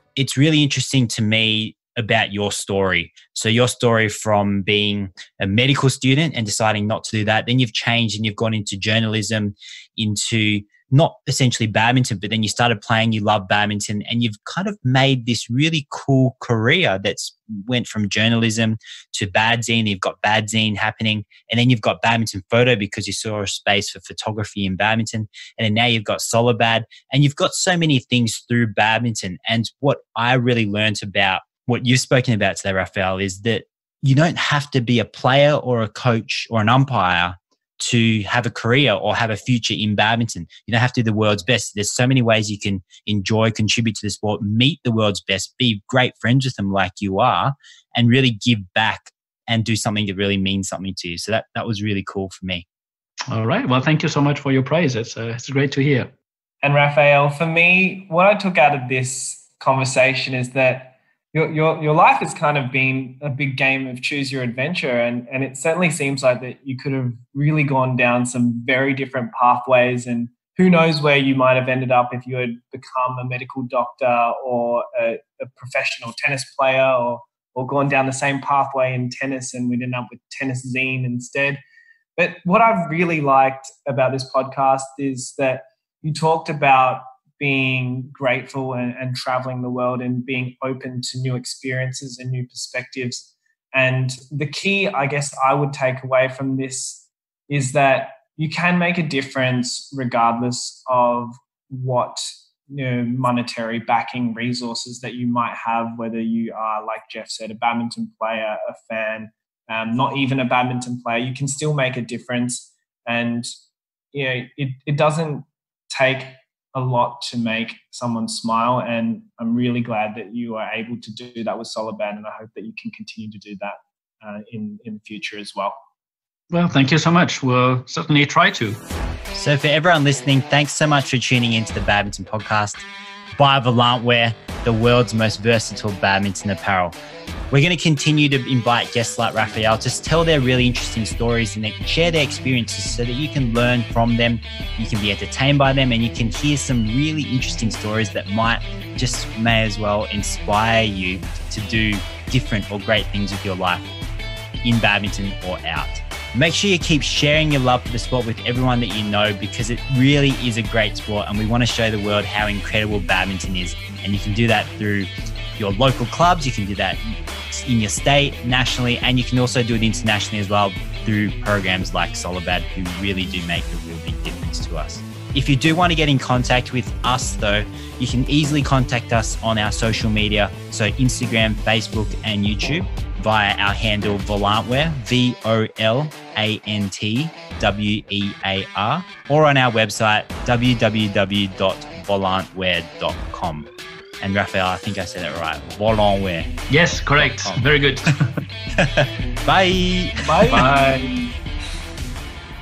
it's really interesting to me about your story. So your story from being a medical student and deciding not to do that, then you've changed and you've gone into journalism, into not essentially badminton, but then you started playing, you love badminton, and you've kind of made this really cool career that's went from journalism to badzine. You've got badzine happening, and then you've got badminton photo because you saw a space for photography in badminton, and then now you've got Solibad, and you've got so many things through badminton. And what I really learned about what you've spoken about today, Raphael, is that you don't have to be a player or a coach or an umpire to have a career or have a future in badminton. You don't have to be the world's best. There's so many ways you can enjoy, contribute to the sport, meet the world's best, be great friends with them like you are, and really give back and do something that really means something to you. So that, that was really cool for me. All right. Well, thank you so much for your praise. It's, uh, it's great to hear. And Raphael, for me, what I took out of this conversation is that your, your, your life has kind of been a big game of choose your adventure. And, and it certainly seems like that you could have really gone down some very different pathways. And who knows where you might have ended up if you had become a medical doctor or a, a professional tennis player or, or gone down the same pathway in tennis and we'd end up with tennis zine instead. But what I've really liked about this podcast is that you talked about being grateful and, and traveling the world and being open to new experiences and new perspectives. And the key, I guess, I would take away from this is that you can make a difference regardless of what you know, monetary backing resources that you might have, whether you are, like Jeff said, a badminton player, a fan, um, not even a badminton player, you can still make a difference. And you know, it, it doesn't take a lot to make someone smile. And I'm really glad that you are able to do that with Solibad, and I hope that you can continue to do that uh, in in the future as well. Well, thank you so much. We'll certainly try to. So, for everyone listening, thanks so much for tuning into the Badminton Podcast by Volantwear, the world's most versatile badminton apparel. We're going to continue to invite guests like Raphael to tell their really interesting stories and they can share their experiences so that you can learn from them, you can be entertained by them, and you can hear some really interesting stories that might just may as well inspire you to do different or great things with your life in badminton or out. Make sure you keep sharing your love for the sport with everyone that you know because it really is a great sport and we want to show the world how incredible badminton is. And you can do that through your local clubs, you can do that in your state, nationally, and you can also do it internationally as well through programs like Solibad, who really do make a real big difference to us. If you do want to get in contact with us, though, you can easily contact us on our social media, so Instagram, Facebook, and YouTube via our handle Volantwear, V O L A N T W E A R, or on our website, www.volantwear.com. And Raphael, I think I said it right. Volantwear. Yes, correct. Very good. Bye. Bye. Bye.